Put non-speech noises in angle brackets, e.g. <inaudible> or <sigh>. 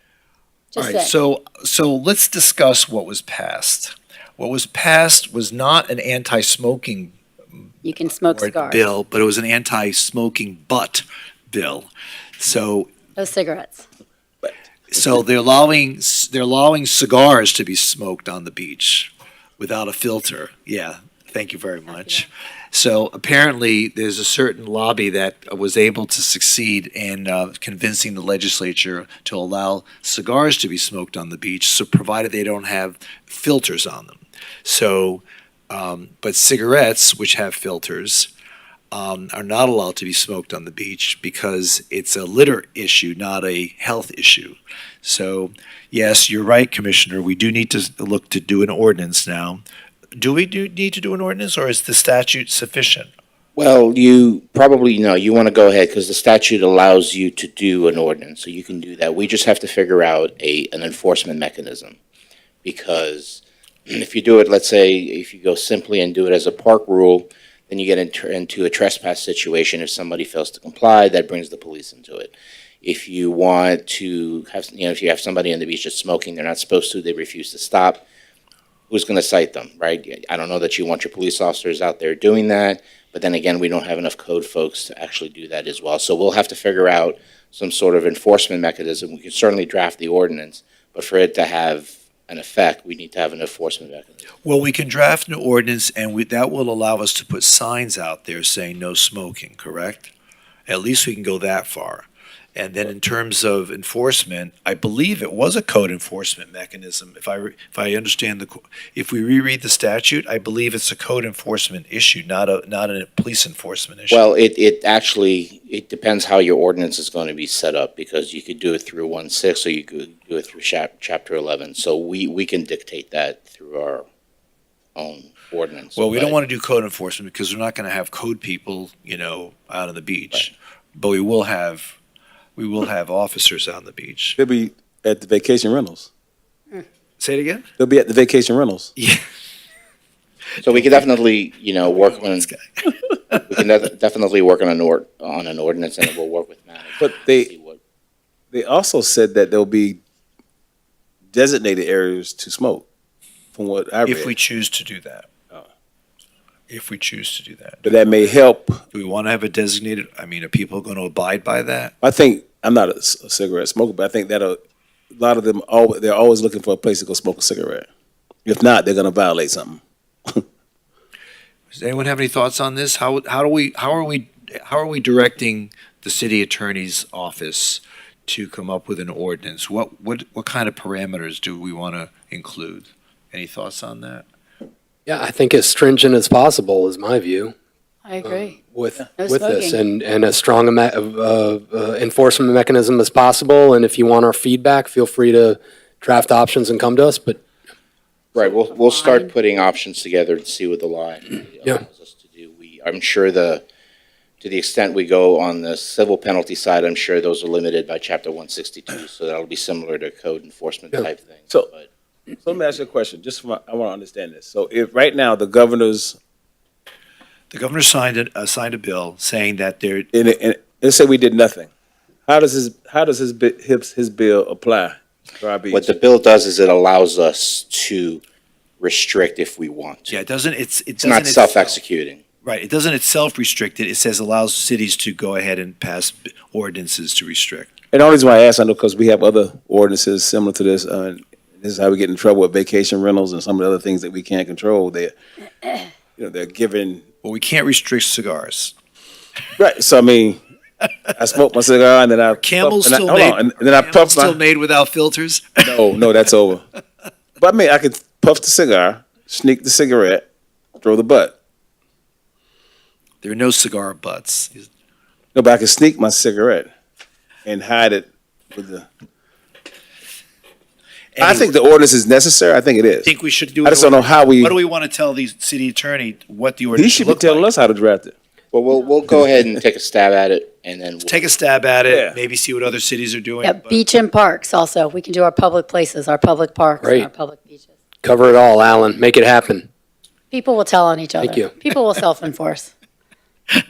All Just right, saying. so, so let's discuss what was passed. What was passed was not an anti-smoking You can smoke board cigars, bill, but it was an anti-smoking butt bill. So, no cigarettes. so they're allowing, they're allowing cigars to be smoked on the beach without a filter. Yeah, thank you very much. So apparently, there's a certain lobby that was able to succeed in uh, convincing the legislature to allow cigars to be smoked on the beach, so provided they don't have filters on them. So, um, but cigarettes, which have filters, um, are not allowed to be smoked on the beach because it's a litter issue, not a health issue. So, yes, you're right, Commissioner. We do need to look to do an ordinance now. Do we do need to do an ordinance, or is the statute sufficient? Well, you probably know, you want to go ahead because the statute allows you to do an ordinance, so you can do that. We just have to figure out a, an enforcement mechanism. Because <clears throat> if you do it, let's say, if you go simply and do it as a park rule, then you get into, into a trespass situation. If somebody fails to comply, that brings the police into it. If you want to have, you know, if you have somebody on the beach that's smoking, they're not supposed to, they refuse to stop, who's going to cite them, right? I don't know that you want your police officers out there doing that. But then again, we don't have enough code folks to actually do that as well. So we'll have to figure out some sort of enforcement mechanism. We can certainly draft the ordinance, but for it to have an effect, we need to have an enforcement mechanism. Well, we can draft an ordinance, and we, that will allow us to put signs out there saying no smoking, correct? At least we can go that far. And then in terms of enforcement, I believe it was a code enforcement mechanism. If I, re- if I understand the, co- if we reread the statute, I believe it's a code enforcement issue, not a, not a police enforcement issue. Well, it, it actually, it depends how your ordinance is going to be set up, because you could do it through one six, or you could do it through chap, chapter eleven. So we, we can dictate that through our own ordinance. Well, we don't But- want to do code enforcement because we're not going to have code people, you know, out on the beach. But we will have, we will have officers on the beach. They'll be at the vacation rentals. Say it again? They'll be at the vacation rentals. So we could definitely, you know, work on, This guy. we can def- definitely work on an ord, on an ordinance, and we'll work with Matt. But and they- see what- They also said that there'll be designated areas to smoke, from what I read. If we choose to do that. If we choose to do that. but that may help. Do we want to have a designated, I mean, are people going to abide by that? I think I'm not a, c- a cigarette smoker, but I think that a, a lot of them al- they're always looking for a place to go smoke a cigarette. If not, they're gonna violate something. Does anyone have any thoughts on this? How, how do we, how are we, how are we directing the city attorney's office to come up with an ordinance? What, what, what kind of parameters do we want to include? Any thoughts on that? Yeah, I think as stringent as possible is my view um, I agree. with, No with this. smoking. And, and as strong a me- uh, uh, enforcement mechanism as possible. And if you want our feedback, feel free to draft options and come to us, but Right, we'll, we'll start putting options together and see what the line really Yeah. allows us to do. We, I'm sure the, to the extent we go on the civil penalty side, I'm sure those are limited by chapter one sixty-two, so that'll be similar to code enforcement Yeah. type thing. So- but- So let me ask you a question. Just for my, I want to understand this. So if right now the governor's The governor signed a, uh, signed a bill saying that there, in, in let's say we did nothing, how does his how does his bi- his, his bill apply? to our beach? What the bill does is it allows us to restrict if we want to. yeah, it doesn't, it's, it It's doesn't. not self-executing. Right, it doesn't itself restrict it. It says allows cities to go ahead and pass b- ordinances to restrict. And the only reason why I ask, I know because we have other ordinances similar to this. Uh, this is how we get in trouble with vacation rentals and some of the other things that we can't control. They, you know, they're given Well, we can't restrict cigars. right. So I mean, I smoked my cigar and then I Camels and I- still hold made. on, and, and then I Camels puffed still my. made without filters. <coughs> No, no, that's over. But I mean, I could puff the cigar, sneak the cigarette, throw the butt. There are no cigar butts. No, but I could sneak my cigarette and hide it with the. I think the ordinance is necessary. I think it is. I think we should do. I just don't know how we. What do we want to tell the city attorney what the He ordinance should should be look telling like? us how to draft it. Well, we'll, we'll go ahead and take a stab at it, and then. we'll- Take a stab at Yeah. it. Maybe see what other cities are doing. Yeah, but- beach and parks also. We can do our public places, our public parks, and our Great. public beaches. cover it all, Alan. Make it happen. People will tell on each other. Thank you. People will self-enforce.